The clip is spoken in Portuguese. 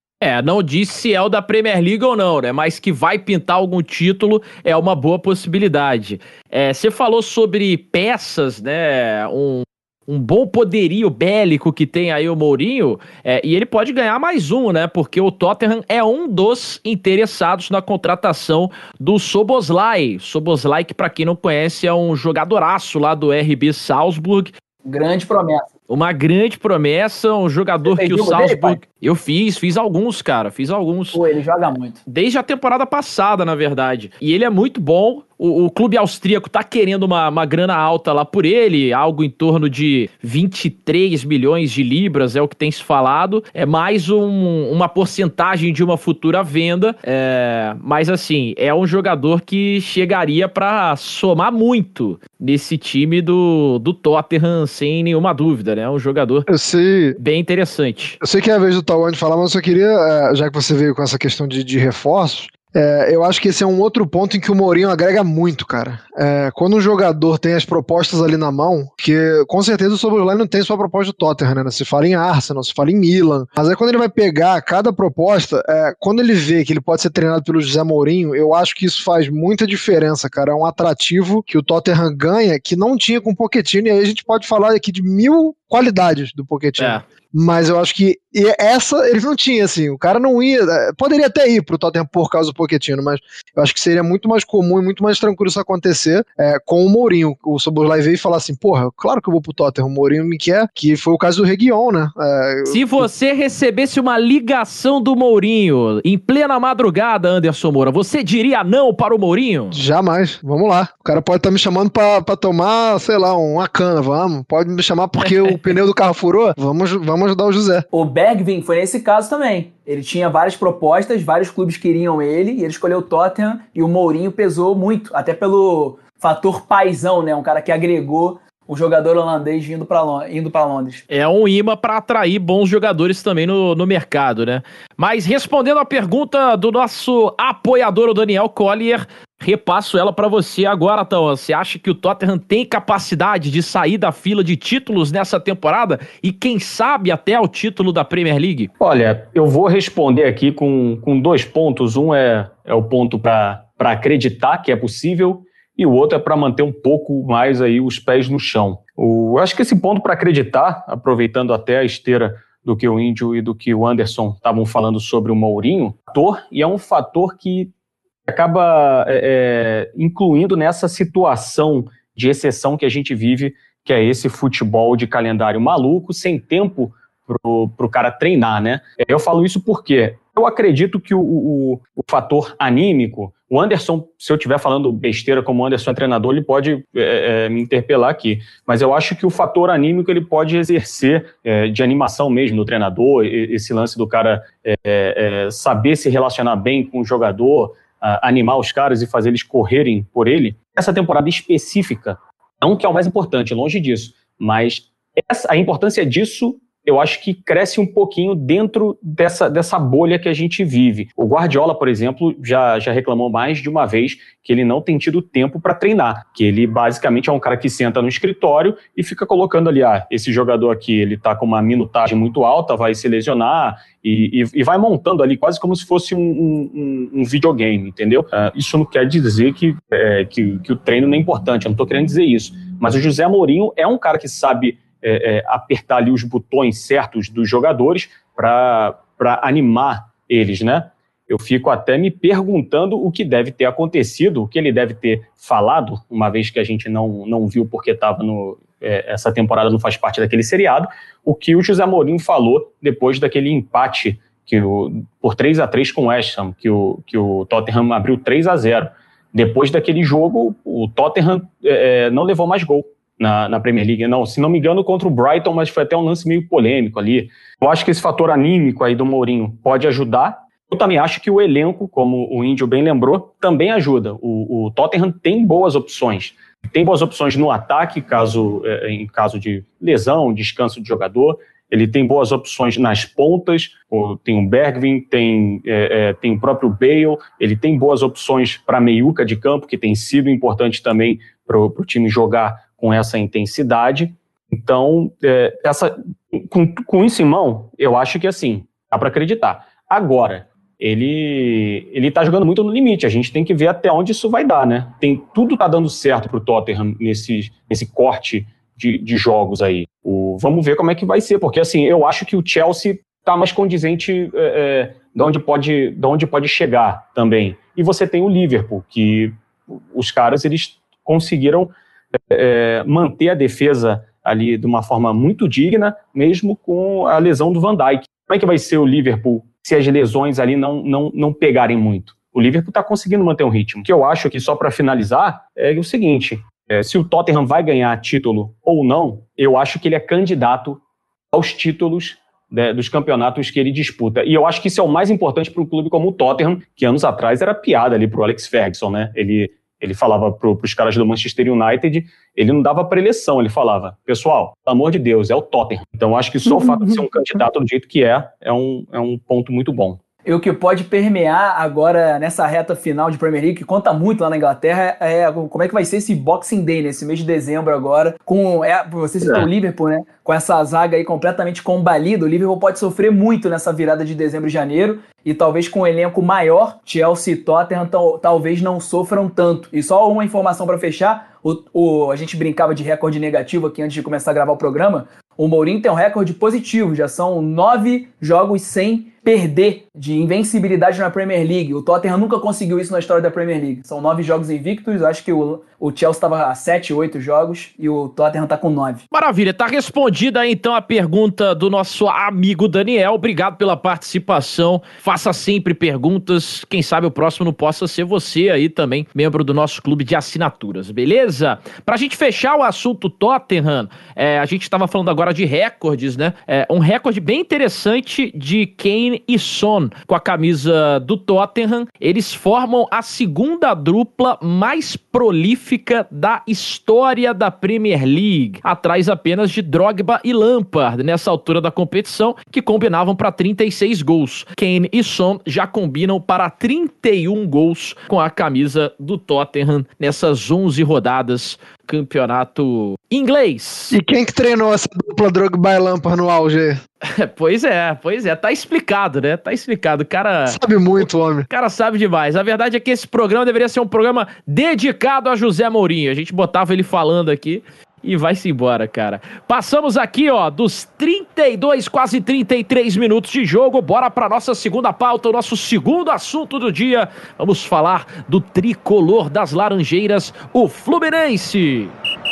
É, não disse se é o da Premier League ou não, né? Mas que vai pintar algum título é uma boa possibilidade. É, você falou sobre peças, né? Um, um bom poderio bélico que tem aí o Mourinho, é, e ele pode ganhar mais um, né? Porque o Tottenham é um dos interessados na contratação do Soboslai. Soboslai, que para quem não conhece, é um jogadoraço lá do RB Salzburg. Grande promessa. Uma grande promessa, um jogador que o jogo dele, Salzburg. eu fiz, fiz alguns, cara, fiz alguns. Pô, ele joga muito. Desde a temporada passada, na verdade. E ele é muito bom. O, o clube austríaco tá querendo uma, uma grana alta lá por ele, algo em torno de 23 milhões de libras, é o que tem se falado. É mais um- uma porcentagem de uma futura venda. É, mas assim, é um jogador que chegaria pra somar muito nesse time do, do Tottenham, sem nenhuma dúvida, É um jogador sei, bem interessante. eu sei que é a vez do Tawande falar, mas eu só queria, eh, já que você veio com essa questão de, de reforços, eh, eu acho que esse é um outro ponto em que o Mourinho agrega muito, cara. Eh, quando um jogador tem as propostas ali na mão, que com certeza o Soboslai não tem só a proposta do Tottenham, né? Se fala em Arsenal, se fala em Milan. Mas aí quando ele vai pegar cada proposta, eh, quando ele vê que ele pode ser treinado pelo José Mourinho, eu acho que isso faz muita diferença, cara. É um atrativo que o Tottenham ganha que não tinha com o Pochettino, e aí a gente pode falar aqui de mil qualidades do Pochettino. É. Mas eu acho que essa ele não tinha, assim. O cara não ia. eh, Poderia até ir pro Tottenham por causa do Pochettino, mas eu acho que seria muito mais comum e muito mais tranquilo isso acontecer eh, com o Mourinho. O Soboslai veio e falar assim: porra, claro que eu vou pro Tottenham. O Mourinho me quer, que foi o caso do Reguion, né? Eh, Se você recebesse uma ligação do Mourinho em plena madrugada, Anderson Moura, você diria não para o Mourinho? Jamais. Vamos lá. O cara pode estar me chamando pra, pra tomar, sei lá, uma cana, vamos. Pode me chamar porque o pneu do carro furou. Vamos, vamos ajudar o José. O Bergvin foi nesse caso também. Ele tinha várias propostas, vários clubes queriam ele, e ele escolheu o Tottenham, e o Mourinho pesou muito, até pelo fator paisão, né? Um cara que agregou o jogador holandês vindo para indo pra Londres. É um imã para atrair bons jogadores também no, no mercado, né? Mas respondendo a pergunta do nosso apoiador, o Daniel Collier, repasso ela para você agora, então. Você acha que o Tottenham tem capacidade de sair da fila de títulos nessa temporada e quem sabe até o título da Premier League? Olha, eu vou responder aqui com, com dois pontos. Um é, é o ponto para acreditar que é possível e o outro é para manter um pouco mais aí os pés no chão. O, eu acho que esse ponto para acreditar, aproveitando até a esteira do que o Índio e do que o Anderson estavam falando sobre o Mourinho, é um fator que acaba é, é, incluindo nessa situação de exceção que a gente vive, que é esse futebol de calendário maluco, sem tempo para o cara treinar, né? Eu falo isso porque eu acredito que o, o, o, fator anímico, o Anderson, se eu estiver falando besteira como o Anderson é treinador, ele pode é, é, me interpelar aqui, mas eu acho que o fator anímico ele pode exercer é, de animação mesmo no treinador, esse lance do cara saber se relacionar bem com o jogador, animar os caras e fazer eles correrem por ele. Essa temporada específica, não que é o mais importante, longe disso, mas essa, a importância disso eu acho que cresce um pouquinho dentro dessa, dessa bolha que a gente vive. O Guardiola, por exemplo, já, já reclamou mais de uma vez que ele não tem tido tempo para treinar, que ele basicamente é um cara que senta no escritório e fica colocando ali, ah, esse jogador aqui, ele tá com uma minutagem muito alta, vai se lesionar, e, e, e vai montando ali quase como se fosse um, um, um videogame, entendeu? Uh, isso não quer dizer que, é, que, que o treino não é importante, eu não estou querendo dizer isso, mas o José Mourinho é um cara que sabe é, é, apertar ali os botões certos dos jogadores para animar eles, né? Eu fico até me perguntando o que deve ter acontecido, o que ele deve ter falado, uma vez que a gente não, não viu porque estava no. É, essa temporada não faz parte daquele seriado, o que o José Mourinho falou depois daquele empate que o, por 3 a 3 com o West Ham, que o, que o Tottenham abriu 3 a 0 Depois daquele jogo, o Tottenham é, não levou mais gol na, na, Premier League. Não, se não me engano, contra o Brighton, mas foi até um lance meio polêmico ali. Eu acho que esse fator anímico aí do Mourinho pode ajudar. Eu também acho que o elenco, como o Índio bem lembrou, também ajuda. O, o Tottenham tem boas opções. Tem boas opções no ataque, caso, é, em caso de lesão, descanso de jogador. Ele tem boas opções nas pontas, tem o Bergvin, tem, é, é, tem o próprio Bale, ele tem boas opções para meiuca de campo, que tem sido importante também para o time jogar com essa intensidade. Então, é, essa, com, com isso em mão, eu acho que assim, dá para acreditar. Agora, ele ele tá jogando muito no limite. A gente tem que ver até onde isso vai dar, né? Tem tudo tá dando certo para o Tottenham nesse nesse corte de, de jogos aí. O, vamos ver como é que vai ser, porque assim, eu acho que o Chelsea está mais condizente é, é, de, onde pode, de onde pode chegar também. E você tem o Liverpool, que os caras eles conseguiram é, manter a defesa ali de uma forma muito digna, mesmo com a lesão do Van Dijk. Como é que vai ser o Liverpool se as lesões ali não, não, não pegarem muito? O Liverpool está conseguindo manter um ritmo. O que eu acho que, só para finalizar, é o seguinte: é, se o Tottenham vai ganhar título ou não, eu acho que ele é candidato aos títulos né, dos campeonatos que ele disputa. E eu acho que isso é o mais importante para um clube como o Tottenham, que anos atrás era piada ali para o Alex Ferguson, né? Ele, ele falava para os caras do Manchester United, ele não dava preleção, ele falava, pessoal, pelo amor de Deus, é o Tottenham. Então acho que só o fato de ser um candidato do jeito que é, é um, é um ponto muito bom. E o que pode permear agora nessa reta final de Premier League, que conta muito lá na Inglaterra, é como é que vai ser esse Boxing Day, nesse mês de dezembro agora, com, é, você citou é. o Liverpool, né? Com essa zaga aí completamente combalida, o Liverpool pode sofrer muito nessa virada de dezembro e janeiro, e talvez com um elenco maior, Chelsea e Tottenham talvez não sofram tanto. E só uma informação para fechar, o, o, a gente brincava de recorde negativo aqui antes de começar a gravar o programa, o Mourinho tem um recorde positivo, já são nove jogos sem perder de invencibilidade na Premier League. O Tottenham nunca conseguiu isso na história da Premier League. São nove jogos invictos, acho que o, o Chelsea estava a sete, oito jogos e o Tottenham está com nove. Maravilha, tá respondida então a pergunta do nosso amigo Daniel. Obrigado pela participação. Faça sempre perguntas. Quem sabe o próximo não possa ser você aí também, membro do nosso clube de assinaturas, beleza? Pra gente fechar o assunto Tottenham, é, a gente estava falando agora de recordes, né? É, um recorde bem interessante de Kane e Son com a camisa do Tottenham. Eles formam a segunda dupla mais prolífica da história da Premier League, atrás apenas de Drogba e Lampard nessa altura da competição, que combinavam para 36 gols. Kane e Son já combinam para 31 gols com a camisa do Tottenham nessas 11 rodadas campeonato inglês. E quem que treinou essa dupla Drogba e Lampard no auge? pois é, pois é, tá explicado, né? Tá explicado. O cara sabe muito, homem. O cara sabe demais. A verdade é que esse programa deveria ser um programa dedicado a José Mourinho. A gente botava ele falando aqui e vai-se embora, cara. Passamos aqui, ó, dos 32, quase 33 minutos de jogo. Bora para nossa segunda pauta, o nosso segundo assunto do dia. Vamos falar do tricolor das Laranjeiras, o Fluminense.